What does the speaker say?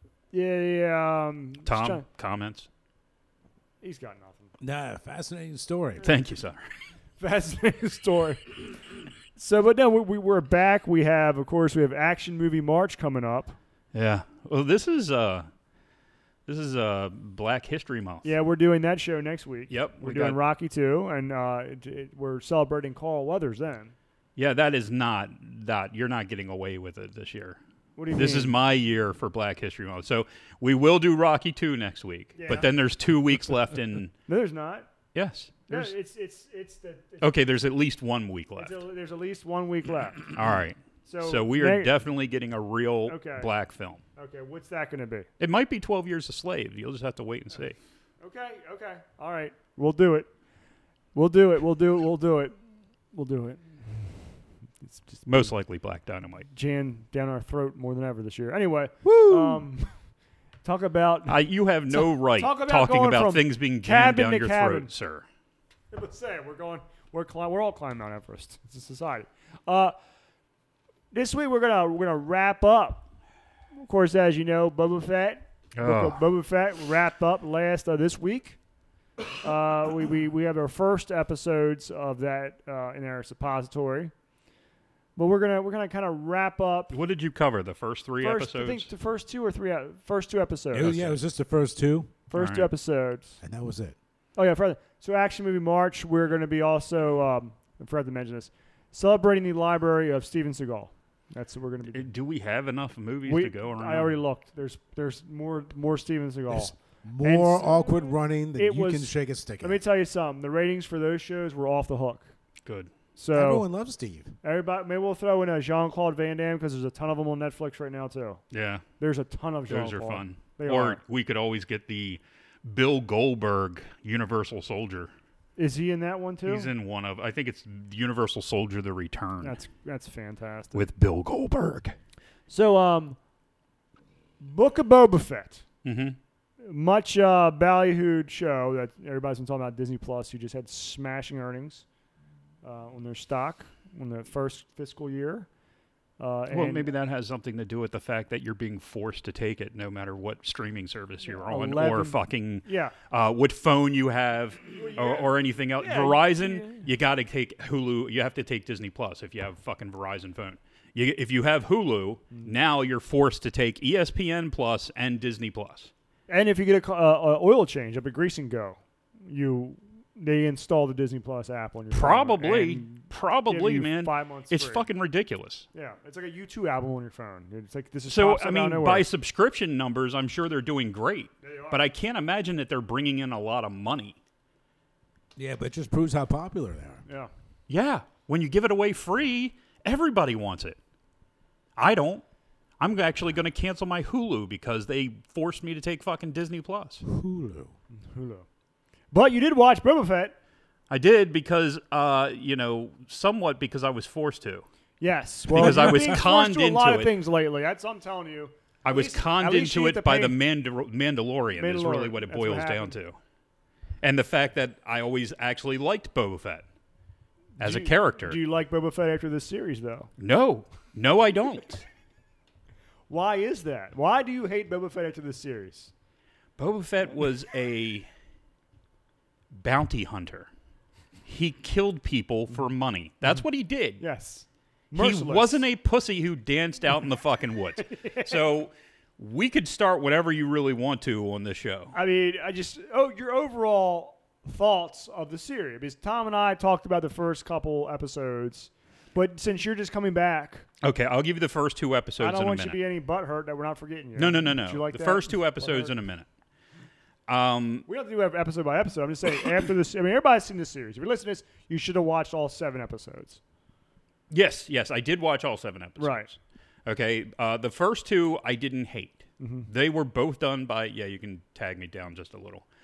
yeah, yeah. Um, just Tom, trying- comments. he's got nothing. Nah, fascinating story. Thank you, sir. Fascinating story. So, but no, we, we we're back. We have, of course, we have action movie March coming up. Yeah. Well, this is uh, this is uh, Black History Month. Yeah, we're doing that show next week. Yep, we're we doing got- Rocky Two, and uh, it, it, we're celebrating Carl Weathers. Then, Yeah, that is not that you're not getting away with it this year. what do you This mean? is my year for Black History Month. So we will do Rocky 2 next week. Yeah. But then there's 2 weeks left in No, there's not. Yes. No, There's it's it's it's the it's, Okay, there's at least 1 week it's left. a, there's at least one week left. All right. So, So we are ne- definitely getting a real Okay. black film. okay. What's that going to be? It might be 12 Years a Slave. You'll just have to wait and see. Okay, okay, all right. We'll do it. We'll do it. We'll do it. We'll do it. We'll do it. It's just Most likely Black Dynamite. Jan down our throat more than ever this year. Anyway, Woo! Um, talk about I, you have no right talk about talking going about from things being jammed cabin down to your cabin. throat, sir. Let's say we're going. We're cli- we're all climbing Mount Everest. It's a society. Uh, this week we're gonna we're gonna wrap up. Of course, as you know, Boba Fett. Book Oh. of Boba Fett wrapped up last uh, this week. Uh, we, we we have our first episodes of that uh, in our suppository, but we're gonna we're gonna kind of wrap up. What did you cover? The first 3 First, I episodes? think the first two or three, uh, first two episodes, It was, Oh, yeah, it was just the first two, first two Alright. episodes. and that was it. Oh yeah, further. So action movie March, we're going to be also. Um, I forgot to mention this. Celebrating the library of Steven Seagal. That's what we're going to be. doing. Eh, Do we have enough movies to go around? I already looked. There's there's more more Steven Seagal. There's more s- awkward running than you it was- can shake a stick Let at. me tell you something. The ratings for those shows were off the hook. Good. So Everyone loves Steve. everybody, maybe we'll throw in a Jean Claude Van Damme because there's a ton of them on Netflix right now too. Yeah. There's a ton of Jean Those are fun. They or are. we could always get the Bill Goldberg Universal Soldier. Is he in that one too? He's in one of I think it's Universal Soldier the Return That's that's fantastic. with Bill Goldberg. So um, Book of Boba Fett. Mm-hmm. much uh, ballyhooed show that everybody's been talking about Disney Plus, who just had smashing earnings uh, on their stock on the first fiscal year. Uh, Well, and maybe that has something to do with the fact that you're being forced to take it no matter what streaming service you're Yeah, on 11 or fucking yeah, uh, what phone you have or, or anything else. Yeah, you- Verizon, you got to take Hulu. You have to take Disney Plus if you have a fucking Verizon phone. You, if you have Hulu, Mm. now you're forced to take E ESPN Plus and Disney Plus. and if you get a, co- uh, uh, oil change up at Grease and Go, you they install the Disney Plus app on your phone Probably, and give probably, you man. five months. It's free. fucking ridiculous. yeah. It's like a U two album on your phone. It's like this is So pops up I out mean, of nowhere. by subscription numbers, I'm sure they're doing great. But I can't imagine that they're bringing in a lot of money. Yeah, but it just proves how popular they are. yeah. Yeah, when you give it away free, everybody wants it. I don't. I'm actually going to cancel my Hulu because they forced me to take fucking Disney Plus. Hulu. Hulu. But you did watch Boba Fett. I did because, uh, you know, somewhat because I was forced to. Yes, well, Because I you're was being conned forced to a lot into of it. things lately. That's I'm telling you. I At was least- at conned least into you get it to by pay- the Mandal- Mandalorian, is really Mandalorian, what it that's what boils down happened. to. And the fact that I always actually liked Boba Fett as Do a you- character. Do you like Boba Fett after this series, though? no, no, I don't. Why is that? Why do you hate Boba Fett after this series? Boba Fett was a bounty hunter. He killed people for money. That's what he did. Yes. He wasn't a pussy who danced out in the fucking woods. So we could start whatever you really want to on this show. I mean, I just oh, your overall thoughts of the series because Tom and I talked about the first couple episodes, but since you're just coming back, Okay, I'll give you the first two episodes I don't in a want you minute. to be any butthurt that we're not forgetting you. no, no, no, Would no. You like the that? first two episodes in a minute. Um, We don't do have episode by episode. I'm just saying after this. I mean, everybody's seen this series. If you're listening to this, you should have watched all seven episodes. yes, yes, I did watch all seven episodes. Right. Okay, uh, the first two I didn't hate. Mm-hmm. They were both done by. Yeah, you can tag me down just a little.